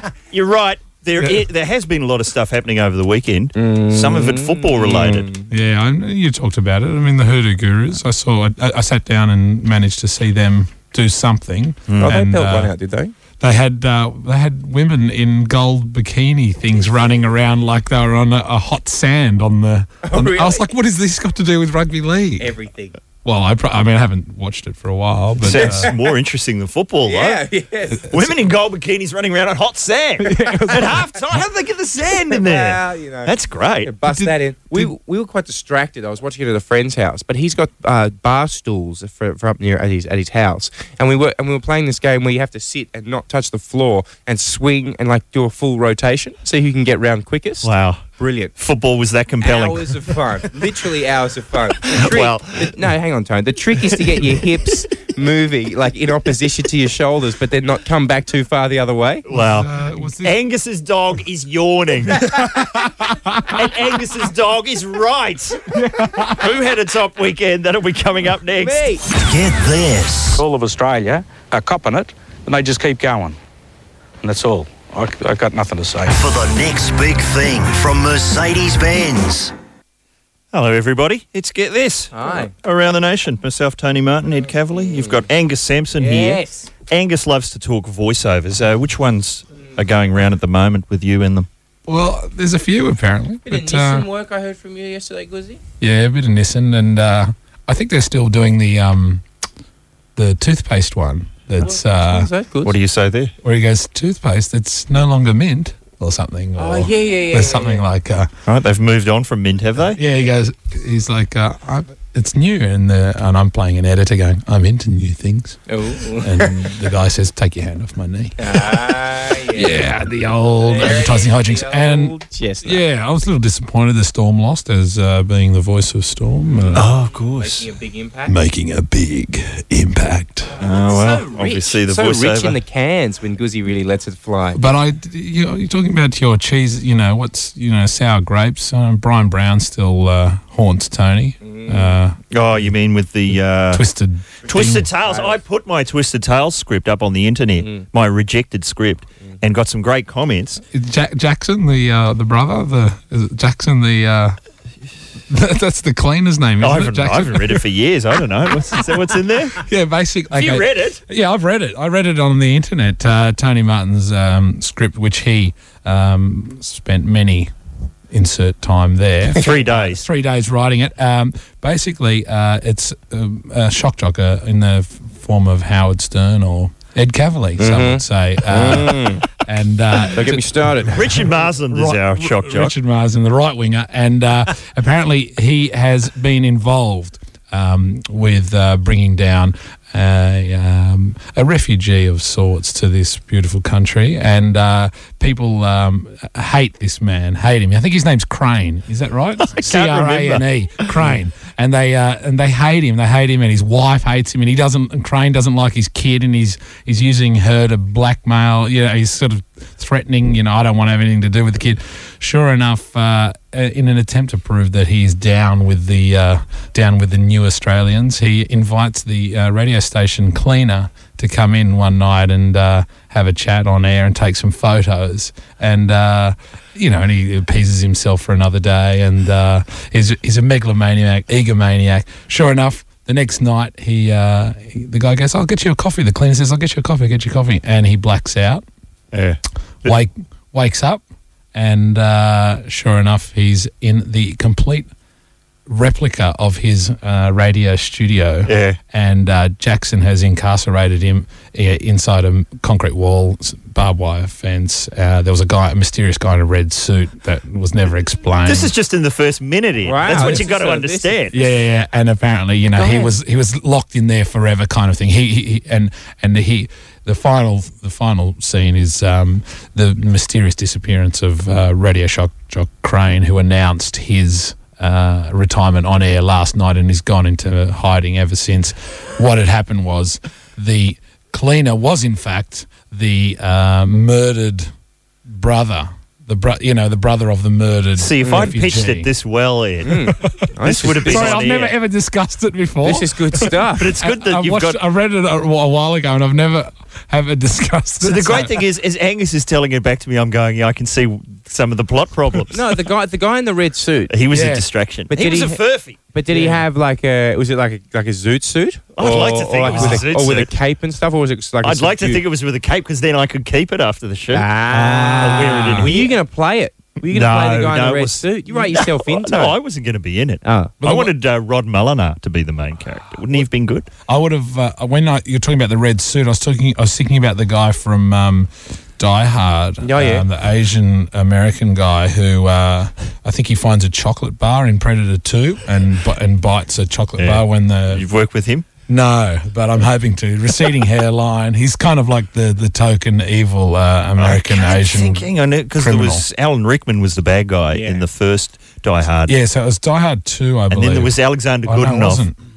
You're right. There, Yeah. i- there has been a lot of stuff happening over the weekend. Some of it football related. Yeah, I, you talked about it. I mean, the Hoodoo Gurus. I saw. I, I sat down and managed to see them do something. Oh, they and, built uh, one out, did they? They had uh, they had women in gold bikini things running around like they were on a, a hot sand on the. on- I was Oh, really? like, what has this got to do with rugby league? Everything. well, I, pro- I mean, I haven't watched it for a while, but Sounds uh, more interesting than football, Yeah, though. yes. Women in gold bikinis running around on hot sand at half time. How did they get the sand in there? Well, you know. That's great. Yeah, bust Did- that in. We, we were quite distracted. I was watching it at a friend's house, but he's got uh, bar stools for, for up near at his at his house, and we were and we were playing this game where you have to sit and not touch the floor and swing and like do a full rotation, so you can get round quickest. Wow. brilliant. Football was that compelling. Hours of fun, literally hours of fun. The trick- Well- the- no, hang on, Tone. The trick is to get your hips moving, like in opposition to your shoulders, but then not come back too far the other way. Wow. uh, was this Angus's dog is yawning. and Angus's dog is right. Who had a top weekend? That'll be coming up next. Me. Get this. all of Australia are copping it, and they just keep going. And that's all. I, I've got nothing to say. For the next big thing from Mercedes Benz. Hello, everybody. It's Get This. Hi. Around the nation. Myself, Tony Martin, Ed Cavalier. You've got Angus Sampson here. Angus loves to talk voiceovers. Uh, which ones are going round at the moment with you in them? Well, there's a few apparently. But, uh, work I heard from you yesterday, Guzzi. yeah, a bit of Nissan, and uh, I think they're still doing the um, the toothpaste one. That's uh, What do you say there? where he goes toothpaste that's no longer mint or something. Or Oh, yeah, yeah, yeah, There's yeah, something like uh, All right, they've moved on from Mint, have they? yeah. He goes, he's like, uh, i it's new, and the, and I'm playing an editor going, I'm into new things, Oh. and the guy says, take your hand off my knee. Ah, Yeah, the old advertising hijinks, and yes, yeah, I was a little disappointed that Storm lost as uh, being the voice of Storm, uh, Oh, of course. a big impact. making a big impact. Oh, well. so rich. Obviously, the so voiceover. rich in the cans when Guzzi really lets it fly. But I, you know, you're talking about your cheese. You know what's you know sour grapes. Um, Brian Brown still uh, haunts Tony. Uh, Oh, you mean with the uh, twisted. Mm. Twisted Tales. I put my Twisted Tales script up on the internet, Mm. my rejected script, and got some great comments. Jack- Jackson, the uh, the brother, the is it Jackson, the uh, that's the cleaner's name. Isn't I it? haven't, I Jackson? haven't read it for years. I don't know. What's, is that what's in there? yeah, basically. You okay. read it. Yeah, I've read it. I read it on the internet. Uh, Tony Martin's um, script, which he um, spent many insert time there. Three days. three days writing it. Um, basically, uh, it's um, a shock jocker in the f- form of Howard Stern or Ed Cavalier, some would say. Uh, and uh, Don't get me started. Richard Marsland is Ri- our shock jock. Richard Marsden, the right winger, and uh, apparently he has been involved um, with uh, bringing down a, um, a refugee of sorts to this beautiful country, and uh, people um, hate this man, hate him. I think his name's Crane. Is that right? C R A N E Crane. And they uh, and they hate him. They hate him, and his wife hates him, and he doesn't. And Crane doesn't like his kid, and he's he's using her to blackmail. You know, he's sort of threatening, you know, I don't want to have anything to do with the kid. Sure enough, uh, in an attempt to prove that he is down with the uh, down with the new Australians, he invites the uh, radio station cleaner to come in one night and uh, have a chat on air and take some photos. And uh, you know, and he appeases himself for another day. And uh, he's he's a megalomaniac, egomaniac. Sure enough. The next night, he, uh, he the guy goes, "I'll get you a coffee." The cleaner says, "I'll get you a coffee. I'll get you a coffee," and he blacks out Yeah. wake wakes up, and uh, sure enough, he's in the complete replica of his uh, radio studio. Yeah. And uh, Jackson has incarcerated him uh, inside a m- concrete wall, s- barbed wire fence. Uh, there was a guy, a mysterious guy in a red suit that was never explained. This is just in the first minute here. Wow, That's what this you've got is to a- this is- understand. Yeah, yeah, yeah. and apparently, you know, he ahead. was he was locked in there forever, kind of thing. He, he, he and and he the final the final scene is um, the mysterious disappearance of uh, Radio Shock Jock Crane, who announced his. Uh, retirement on air last night and is gone into hiding ever since. What had happened was the cleaner was in fact the uh, murdered brother, the bro- you know the brother of the murdered. See, if I'd refugee. pitched it this well, Ed, Hmm. this would have been Sorry, on I've air. never ever discussed it before. This is good stuff. But it's good I, that I you've watched- got. I read it a, a while ago, and I've never ever discussed So it. the great thing is, as Angus is telling it back to me, I'm going. Yeah, I can see some of the plot problems. no, the guy, the guy in the red suit. he was a Yeah. distraction. But he did was he a ha- furphy. But did he have like a? Was it like a like a zoot suit? I'd like to think it was a with zoot or with a suit. cape and stuff, or was it just like? a I'd like to subdued- think it was with a cape because then I could keep it after the shoot. Ah, I'll wear it in were you here. going to play it? Were you going to play the No, guy in no, the it red was- suit? You write yourself Oh, into no, I it. wasn't going to be in it. Oh. I wanted uh, Rod Mulliner to be the main character. Wouldn't he have been good? I would have uh, when I, you're talking about the red suit. I was talking. I was thinking about the guy from um, Die Hard. Oh, yeah. um, the Asian American guy who uh, I think he finds a chocolate bar in Predator Two and bi- and bites a chocolate Yeah. bar when the You've worked with him. No, but I'm hoping to. Receding hairline. He's kind of like the, the token evil uh, American I kept Asian. thinking on it because there was Alan Rickman was the bad guy in the first Die Hard, Yeah, so it was Die Hard 2, I and believe. then there was Alexander Oh, no, it Goodenough. wasn't.